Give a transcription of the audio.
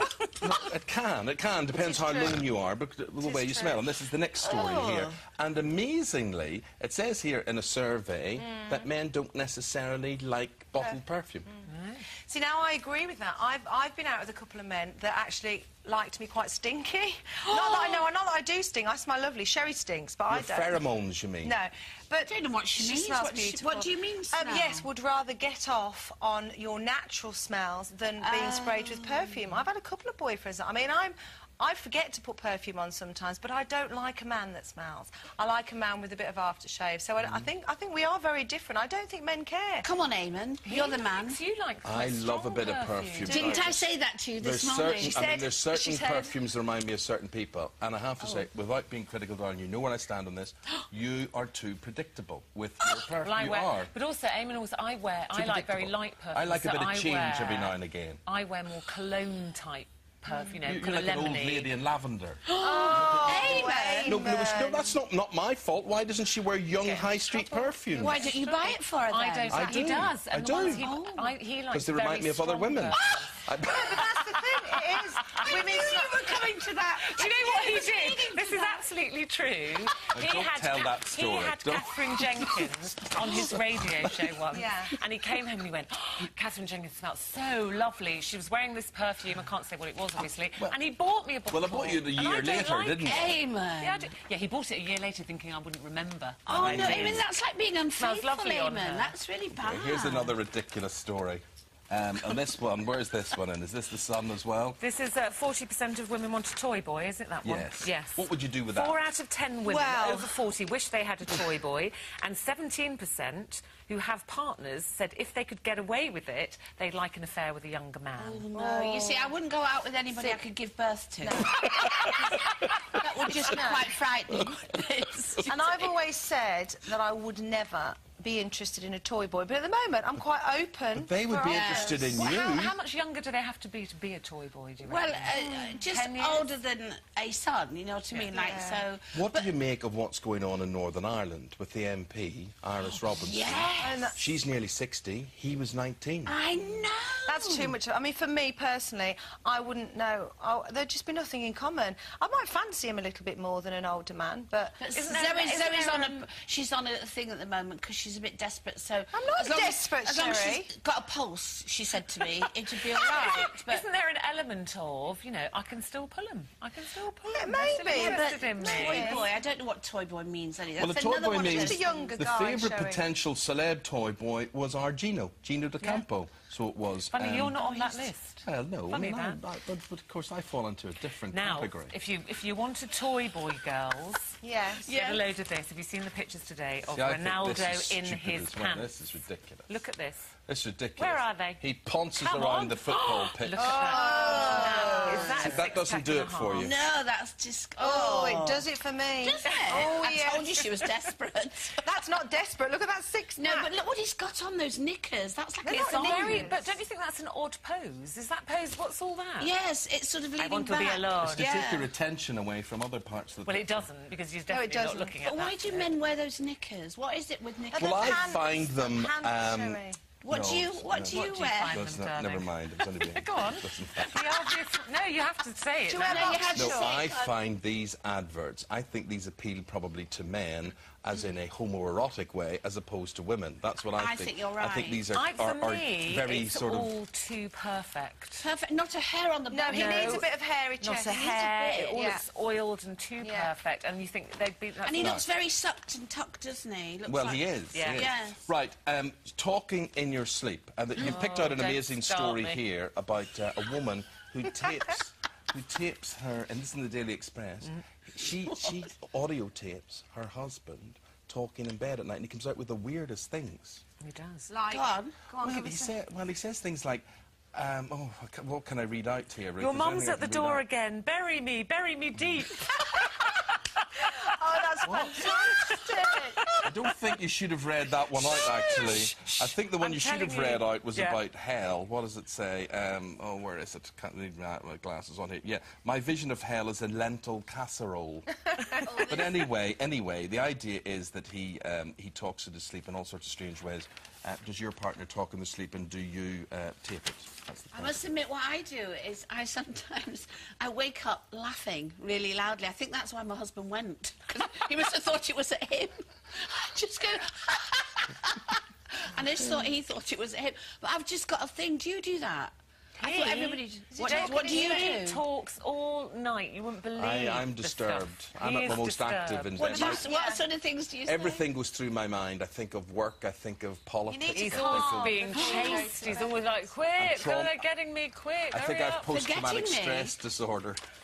No, it can, it can. Depends how true. lean you are, but the way you true. smell. And this is the next story Oh. here. And amazingly, it says here in a survey that men don't necessarily like bottled perfume. See, now I agree with that. I've, I've been out with a couple of men that actually liked me quite stinky. not that I know, not that I do stink. I smell lovely. Sherrie stinks, but I don't. pheromones, you mean? No, but I don't know what she means. smells What she- beautiful. what do you mean Um, smell? yes, would rather get off on your natural smells than being sprayed with perfume. I've had a couple of boyfriends. that- I mean, I'm. I forget to put perfume on sometimes, but I don't like a man that smells. I like a man with a bit of aftershave. So I, I mm. think I think we are very different. I don't think men care. Come on, Eamonn. You're the man. Likes- You like I love a strong bit of perfume. Didn't I say that to you this There's morning? certain, She I mean, said- there's she certain said- perfumes that remind me of certain people, and I have to Oh. say, without being critical, darling, you know where I stand on this. you are too predictable with your perfume. Well, I you wear, are. but also, Eamonn, also, I wear, Too I like very light perfume. I like a so bit of I change wear, every now and again. I wear more cologne type perfume, you know, You- You're kind like of an old lady in lavender. Oh, Eamonn! no, but it no, that's not, not my fault. Why doesn't she wear young Get high street perfume? Why don't you buy it for her then? I don't. I He does. I And the ones do. He, Oh. Likes Because they remind very me of other women. perfumes. I- But that's the thing. It is. Women knew smell- you were coming to that. Do you know what he did? This is absolutely true. He don't had tell Ca- that story. He had Don't- Katherine Jenkins on his radio show once. Yeah. And he came home and he went, oh, Katherine Jenkins smells so lovely. She was wearing this perfume. I can't say what it was, obviously. and he bought me a bottle. Well, I bought you the and I year later, like didn't it. he? Yeah, I yeah, he bought it a year later thinking I wouldn't remember. Oh, no, I did. Eamonn, that's like being unfaithful, lovely on Eamonn. her. That's really bad. Here's another ridiculous story. Um, and this one, where's this one And Is this the Sun as well? This is uh, 40% of women want a toy boy, isn't it, that one? Yes. Yes. What would you do with that? Four out of 10 women Well- over 40 wish they had a toy boy, and 17% who have partners said if they could get away with it, they'd like an affair with a younger man. No, you see, I wouldn't go out with anybody I could give birth to. that would just be quite frightening. And I've always said that I would never be interested in a toy boy, but at the moment I'm quite open. They would be offers. interested in Well, you. how, how much younger do they have to be to be a toy boy, do you well, reckon? uh, uh, just older than a son, you know what I mean? Like, Yeah. so... What do you make of what's going on in Northern Ireland with the MP, Iris Robinson? Yes! She's nearly 60. He was 19. I know! That's too hmm. much. I mean, for me personally, I wouldn't know. Oh, there'd just be nothing in common. I might fancy him a little bit more than an older man, but But Isn't Zoe, Zoe's on a she's on a thing at the moment because she's a bit desperate. So I'm not as long as- desperate, As long as she's got a pulse, she said to me, it'd be all right. But Isn't there an element of, you know, I can still pull him. I can still pull Yeah, him. They're maybe, interested but in me. toy boy, I don't know what toy boy means. Any. Well, the toy another boy one means those Just a younger the favourite potential celeb toy boy was our Gino, Gino D'Acampo. So it was. Funny, um, you're not on that list. Well, no, I Funny mean, I, that. I, but, but of course I fall into a different Now, category. if you if you want a toy boy, girls, yes. get a load of this. Have you seen the pictures today of See, Ronaldo in his well. pants? This is ridiculous. Look at this. It's ridiculous. Where are they? He pounces Come around on. the football pitch. Look at that. Now, is that, a that doesn't do it for you. No, that's just. Oh, it does it for me. Does it? Oh, yeah. I yes. told you she was desperate. That's not desperate. Look at that six no, pack. but look what he's got on those knickers. That's like They're a not song. Knickers. Very, but don't you think that's an odd pose? Is that pose? What's all that? Yes, it's sort of leaning want to back. be alone. It's to yeah. take your attention away from other parts of the Well, it doesn't because you're it definitely not doesn't. looking at But that. why do men wear those knickers? What is it with knickers? Well, I pants, find the them, pants, um, Sherrie. what do you What no. do you What do you wear? find? Doesn't? Never mind. It was only Go on. doesn't- The obvious. No, you have to say it. Do you wear No, you boxer had to No, say- I find these adverts, I think these appeal probably to men as in a homoerotic way as opposed to women. That's what I, I think you're I think these are, I, are, are me, very it's sort of. all too perfect. Perfect. Not a hair on the No, bottom. he No. needs a bit of hairy Not chest. a hair. bit, It all yeah. looks oiled and too Yeah. perfect, and you think they'd be. That's And he No. looks very sucked and tucked, doesn't he? Looks Well, like- he is. Yeah. he is. Yes. Right. Um, talking in your sleep, and that you've picked out an amazing story me. here about uh, a woman who tapes, who tapes her, and this is in the Daily Express. She she audio tapes her husband talking in bed at night, and he comes out with the weirdest things. He does. Like, Go on. Go on, well, he us say, well, he says things like, um, "Oh, what can- I read out here?" Ruth? Your mum's at the door again. Bury me, bury me deep. Oh, that's fantastic. I don't think you should have read that one out, actually. I think the one I'm you should have read you. out was Yeah. about hell. What does it say? Um, oh, where is it? Can't read my my glasses on here. Yeah, my vision of hell is a lentil casserole. but anyway, anyway, the idea is that he um, he talks in his sleep in all sorts of strange ways. Uh, does your partner talk in the sleep, and do you uh, tape it? I must admit, what I do is I sometimes I wake up laughing really loudly. I think that's why my husband went. he must have thought it was at him. I just go, and I just thought he thought it was him. But I've just got a thing. Do you do that? I thought He- everybody. What, talking what do you in do? He talks all night. You wouldn't believe. I, I'm the disturbed. stuff. I'm He at my is most active in disturbed. What, bed. do you, what sort of things do you say? Everything goes through my mind. I think of work. I think of politics. need to I He's think calm. of- always being Calm. chased. He's always like, quick, they're getting me, quick, I think I've up. post-traumatic stress disorder.